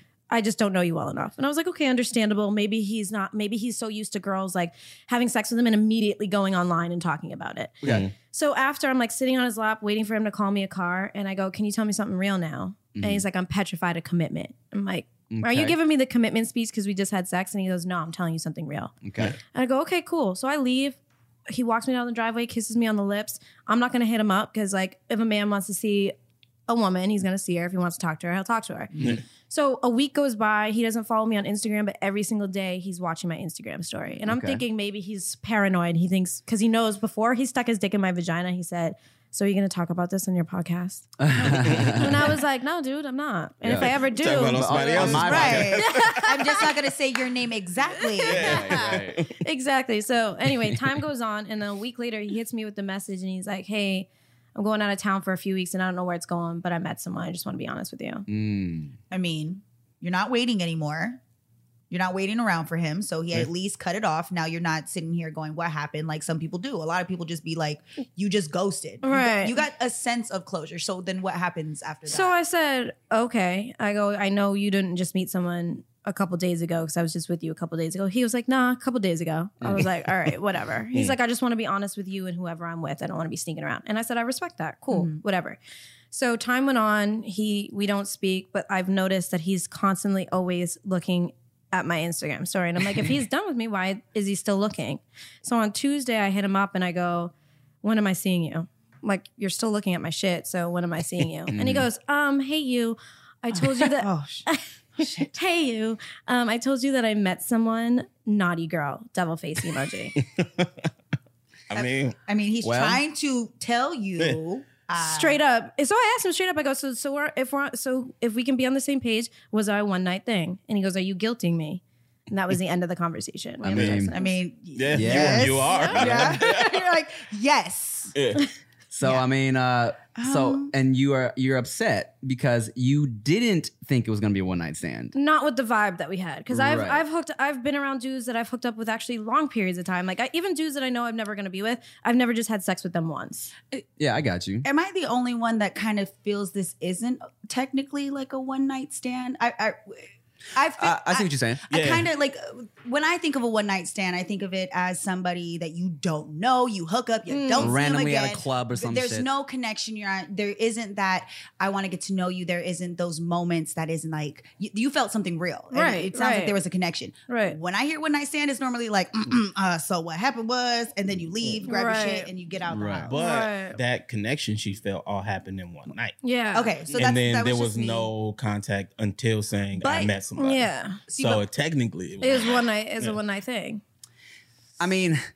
I just don't know you well enough. And I was like, okay, understandable. Maybe he's not, maybe he's so used to girls like having sex with him and immediately going online and talking about it. Hmm. Mm. Okay. So after I'm like sitting on his lap waiting for him to call me a car and I go, Can you tell me something real now? And he's like, I'm petrified of commitment. I'm like, Are you Hmm. Mm-hmm. Okay. giving me the commitment speech because we just had sex? And he goes, No, I'm telling you something real. Okay. And I go, Okay, cool. So I leave. He walks me down the driveway, kisses me on the lips. I'm not gonna hit him up because like if a man wants to see a woman, he's gonna see her. If he wants to talk to her, he'll talk to her. So a week goes by. He doesn't follow me on Instagram, but every single day he's watching my Instagram story. And I'm Okay. thinking maybe he's paranoid. He thinks because he knows before he stuck his dick in my vagina, he said, "So are you going to talk about this on your podcast?" and I was like, "No, dude, I'm not. And if Yeah. I ever do, Talk about on somebody on else's my podcast. Right. I'm just not gonna say your name exactly. Right, right. exactly." So anyway, time goes on, and then a week later, he hits me with the message, and he's like, "Hey." I'm going out of town for a few weeks and I don't know where it's going, but I met someone. I just want to be honest with you. Mm. I mean, you're not waiting anymore. You're not waiting around for him. So he Yeah. at least cut it off. Now you're not sitting here going, what happened? Like some people do. A lot of people just be like, you just ghosted. You got- Right. You got, a sense of closure. So then what happens after that? So I said, okay. I go, I know you didn't just meet someone a couple days ago because I was just with you a couple days ago. He was like, nah, a couple days ago. I was like, all right, whatever. He's like, I just want to be honest with you and whoever I'm with. I don't want to be sneaking around. And I said, I respect that. Cool, Mhm. whatever. So time went on. He, we don't speak, but I've noticed that he's constantly always looking at my Instagram story. And I'm like, if he's done with me, why is he still looking? So on Tuesday, I hit him up and I go, when am I seeing you? Like, you're still looking at my shit. So when am I seeing you? and he goes, um, hey, you. I told you that. oh, sh- shit. Hey, you. Um, I told you that I met someone. Naughty girl. Devil face emoji. I mean, I mean, he's Well- trying to tell you Ah. straight up. And so I asked him straight up. I go, so so we're, if we're so if we can be on the same page, was our one night thing? And he goes, are you guilting me? And that was the end of the conversation. I mean- I mean, Yeah, you- yes. you are. Yeah. You're like, yes. Yeah. So I mean, uh, so Um, and you are you're upset because you didn't think it was gonna be a one night stand. not with the vibe that we had because I've Right. I've hooked I've been around dudes that I've hooked up with actually long periods of time. Like I, even dudes that I know I'm never gonna be with. I've never just had sex with them once. Yeah, I got you. Am I the only one that kind of feels this isn't technically like a one night stand? I, I, I, feel, I, I see what you're saying. I Yeah. kind of like uh, when I think of a one night stand, I think of it as somebody that you don't know, you hook up, you Mm. don't see Hmm. Randomly them again. at a club or Th- something. There's no connection. You're on, there isn't that I want to get to know you. There isn't those moments that isn't like you, you felt something real. And Right, It sounds right. like there was a connection. Eh. Right. When I hear one night stand, it's normally like, uh, so what happened was, and then you leave, grab Right. your shit, and you get out. Right. The house. But Right. that connection she felt all happened in one night. Yeah. okay, so that's, and then that there was was just me. no contact until saying I But- met somebody. Yeah. See, so but- technically, it It was, was one night. It's Yeah. a one night thing. I mean,